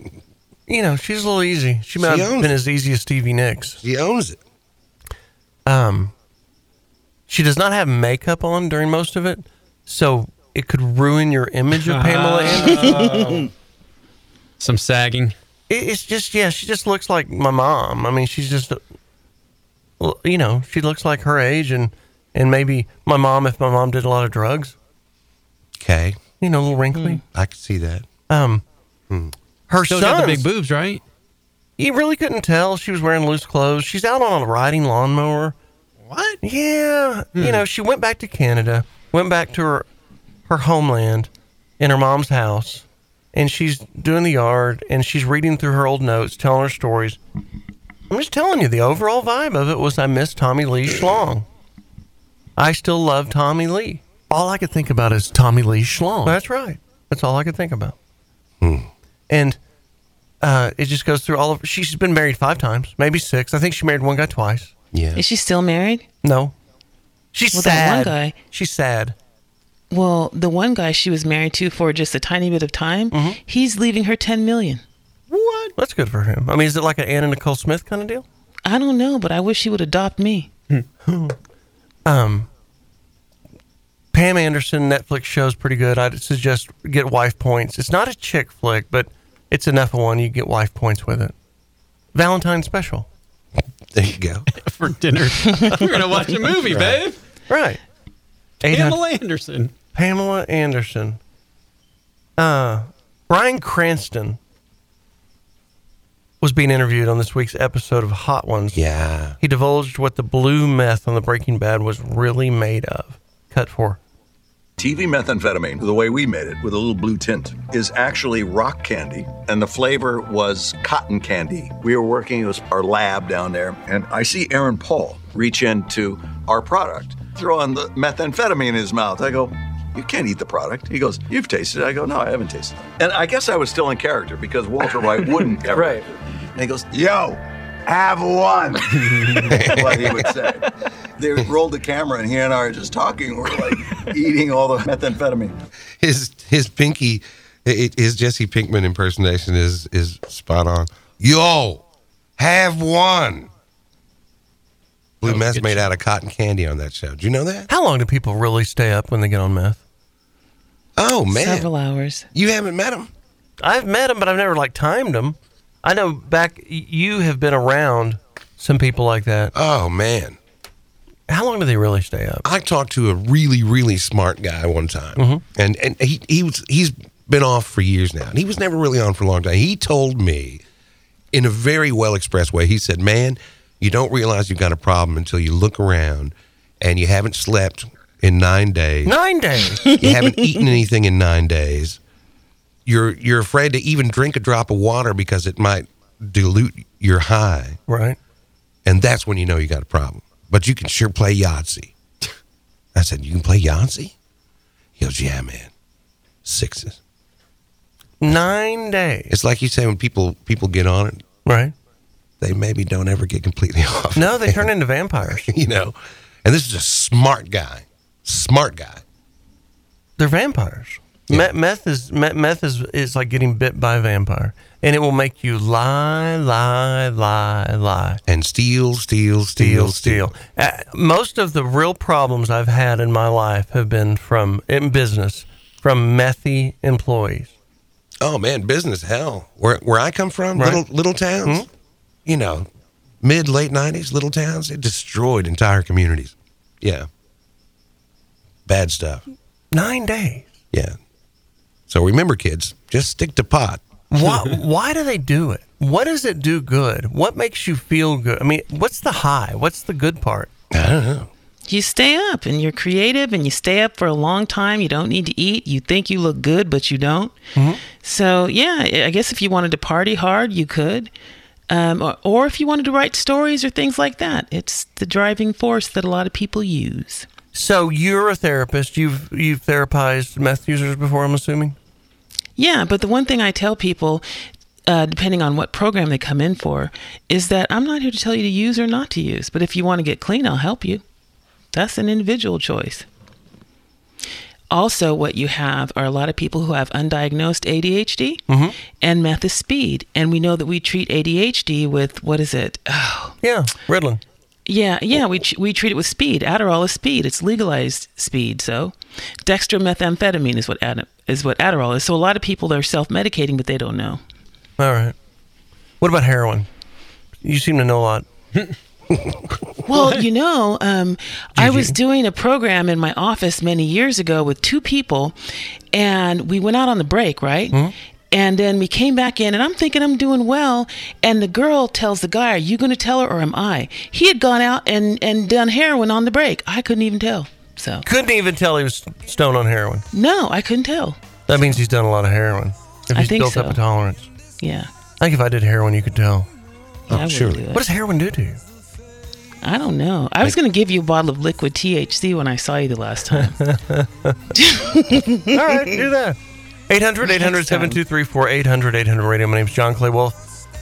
You know, she's a little easy. She might She have owns been as easy as Stevie Nicks. She owns it. Um, she does not have makeup on during most of it, so it could ruin your image of Pamela Anderson. Some sagging. It- It's just yeah, she just looks like my mom. I mean, she's just, a- well, you know, she looks like her age and and maybe my mom if my mom did a lot of drugs. Okay. You know, a little wrinkly. I could see that. Hmm. Um, her Still got son the big boobs, right? You really couldn't tell. She was wearing loose clothes. She's out on a riding lawnmower. What? Hmm. Yeah. You know, she went back to Canada, went back to her her homeland in her mom's house, and she's doing the yard and she's reading through her old notes, telling her stories. I'm just telling you, the overall vibe of it was I miss Tommy Lee Schlong. I still love Tommy Lee. All I could think about is Tommy Lee Schlong. That's right. That's all I could think about. And uh, it just goes through all of. She's been married five times, maybe six. I think she married one guy twice. Yeah. Is she still married? No. She's Well, that one sad. guy- She's sad. Well, the one guy she was married to for just a tiny bit of time, Mm-hmm. he's leaving her 10 million. What? That's good for him. I mean, is it like an Anna Nicole Smith kind of deal? I don't know, but I wish she would adopt me. um, Pam Anderson Netflix show's pretty good. I'd suggest get wife points. It's not a chick flick, but it's enough of one you get wife points with it. Valentine's special. There you go. For dinner. We're going to watch a movie, Right. babe. Right. Pamela Anderson. Pamela Anderson. Uh, Brian Cranston was being interviewed on this week's episode of Hot Ones. Yeah. He divulged what the blue meth on the Breaking Bad was really made of. Cut four. TV methamphetamine, the way we made it with a little blue tint, is actually rock candy, and the flavor was cotton candy. We were working, it was our lab down there, and I see Aaron Paul reach into our product, throwing the methamphetamine in his mouth. I go, You can't eat the product. He goes, You've tasted it. I go, No, I haven't tasted it. And I guess I was still in character because Walter White wouldn't ever. right. And he goes, Yo, have one. what he would say. They rolled the camera, and he and I are just talking. We're like eating all the methamphetamine. his his pinky it, his Jesse Pinkman impersonation is is spot on. Yo, have one. Blue meth made out of cotton candy on that show. Do you know that? How long do people really stay up when they get on meth? Oh man, Several hours. you haven't met him. I've met them, but I've never like timed them. I know back y- you have been around some people like that. Oh man, how long do they really stay up? I talked to a really, really smart guy one time, Mhm. and and he he was he's been off for years now, and he was never really on for a long time. He told me in a very well expressed way. He said, "Man, you don't realize you've got a problem until you look around and you haven't slept in nine days. Nine days. you haven't eaten anything in nine days. You're you're afraid to even drink a drop of water because it might dilute your high. Right. And that's when you know you got a problem. But you can sure play Yahtzee. I said, You can play Yahtzee? He goes, Yeah, man. Sixes. Nine days. It's like you say when people people get on it. Right. They maybe don't ever get completely off. No, they turn into vampires. you know. And this is a smart guy. Smart guy. They're vampires. Meth, meth is meth, meth is is like getting bit by a vampire, and it will make you lie, lie, lie, lie, and steal, steal, steal, steal. Uh, most of the real problems I've had in my life have been from in business from methy employees. Oh man, business hell. Where where I come from, Right. Hmm? Mm-hmm. little little towns, you know, mid late nineties, little towns, it destroyed entire communities. Yeah, bad stuff. Nine days. Yeah. So remember, kids, just stick to pot. Why why do they do it? What does it do good? What makes you feel good? I mean, what's the high? What's the good part? I don't know. You stay up and you're creative and you stay up for a long time. You don't need to eat. You think you look good, but you don't. Mm-hmm. So, yeah, I I guess if you wanted to party hard, you could. Um, or, or if you wanted to write stories or things like that, it's the driving force that a lot of people use. So you're a therapist. You've you've therapized meth users before, I'm assuming. Yeah, but the one thing I tell people, uh, depending on what program they come in for, is that I'm not here to tell you to use or not to use. But if you want to get clean, I'll help you. That's an individual choice. Also, what you have are a lot of people who have undiagnosed ADHD, Mm-hmm. Mhm. and meth is speed. And we know that we treat ADHD with what is it? Oh. Yeah, Ritalin. Yeah, yeah, we tr- we treat it with speed. Adderall is speed. It's legalized speed. So, dextromethamphetamine is what Ad- is what Adderall is. So a lot of people are self-medicating, but they don't know. All right. What about heroin? You seem to know a lot. Well, you know, um, I was doing a program in my office many years ago with two people, and we went out on the break, right? And then we came back in, and I'm thinking I'm doing well. And the girl tells the guy, "Are you going to tell her, or am I?" He had gone out and and done heroin on the break. I couldn't even tell. So Couldn't even tell he was stoned on heroin. no, I couldn't tell. That means he's done a lot of heroin. If I he's think built so. up a tolerance. Yeah. I think if I did heroin, you could tell. Yeah, Oh, I wouldn't do it. What does heroin do to you? I don't know. I was going to give you a bottle of liquid THC when I saw you the last time. All right, do that. 800 800 7234 800 800 radio. My name's John Clay Wolf.